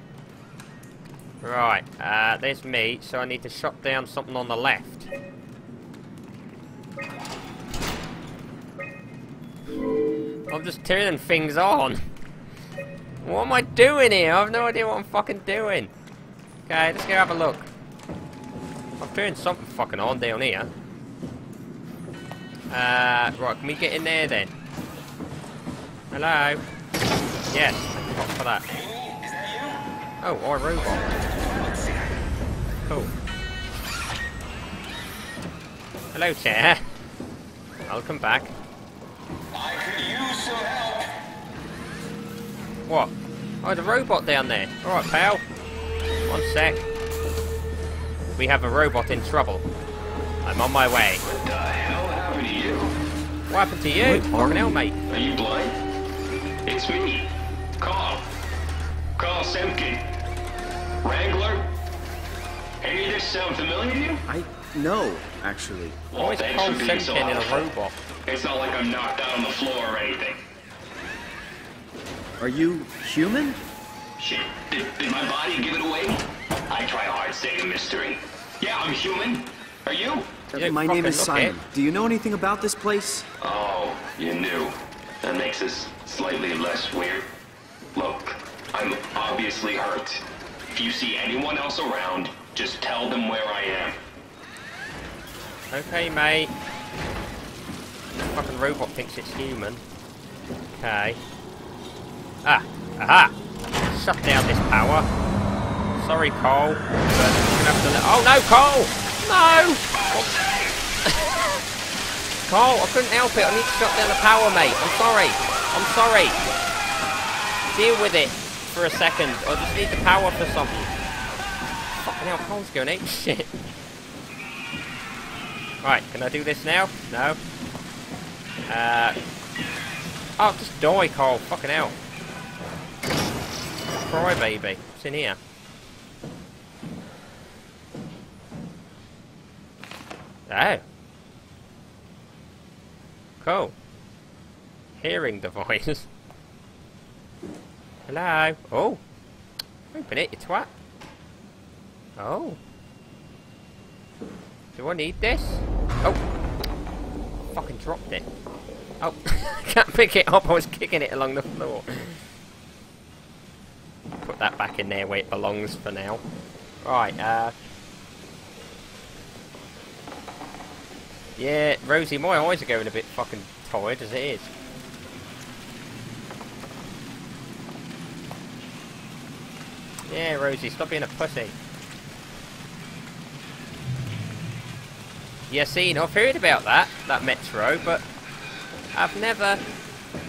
Right. Uh, there's me, so I need to shut down something on the left. I'm just turning things on. What am I doing here? I have no idea what I'm fucking doing. Okay, let's go have a look. I'm turned something fucking on down here. Uh, right, can we get in there then? Hello? Yes, for that? Oh, I robot. Cool. Hello, chair. Welcome back. I could use some help. What? Oh, the robot down there. Alright, pal. One sec. We have a robot in trouble. I'm on my way. What the hell happened to you? What happened to you? What are Fucking hell, you? mate. Are you blind? It's me. Carl. Carl Semken. Wrangler? Any of this sound familiar to you? I know, actually. Well, Why is Carl for so in a robot? It's not like I'm knocked out on the floor or anything. Are you human? Shit, did, did my body give it away? I try hard staying a mystery. Yeah, I'm human. Are you? You My name is Simon. it. Do you know anything about this place? Oh, you knew. That makes us slightly less weird. Look, I'm obviously hurt. If you see anyone else around, just tell them where I am. Okay, mate. Fucking robot thinks it's human. Okay. Ah, aha! Shut down this power. Sorry, Cole, but you're gonna have to let- Oh no, Cole! No! Cole, I couldn't help it. I need to shut down the power, mate. I'm sorry. I'm sorry. Deal with it for a second. I just need the power for something. Fucking hell, Cole's going ape shit. Right, can I do this now? No. Uh. Oh, just die, Cole. Fucking hell. Cry, baby. What's in here? Oh. Cool. Hearing device. Hello. Oh. Open it, you twat. Oh. Do I need this? Oh. Fucking dropped it. Oh. Can't pick it up. I was kicking it along the floor. Put that back in there where it belongs for now. Right, uh. Yeah, Rosie, my eyes are going a bit fucking tired as it is. Yeah, Rosie, stop being a pussy. Yeah, seen, I've heard about that, that Metro, but I've never,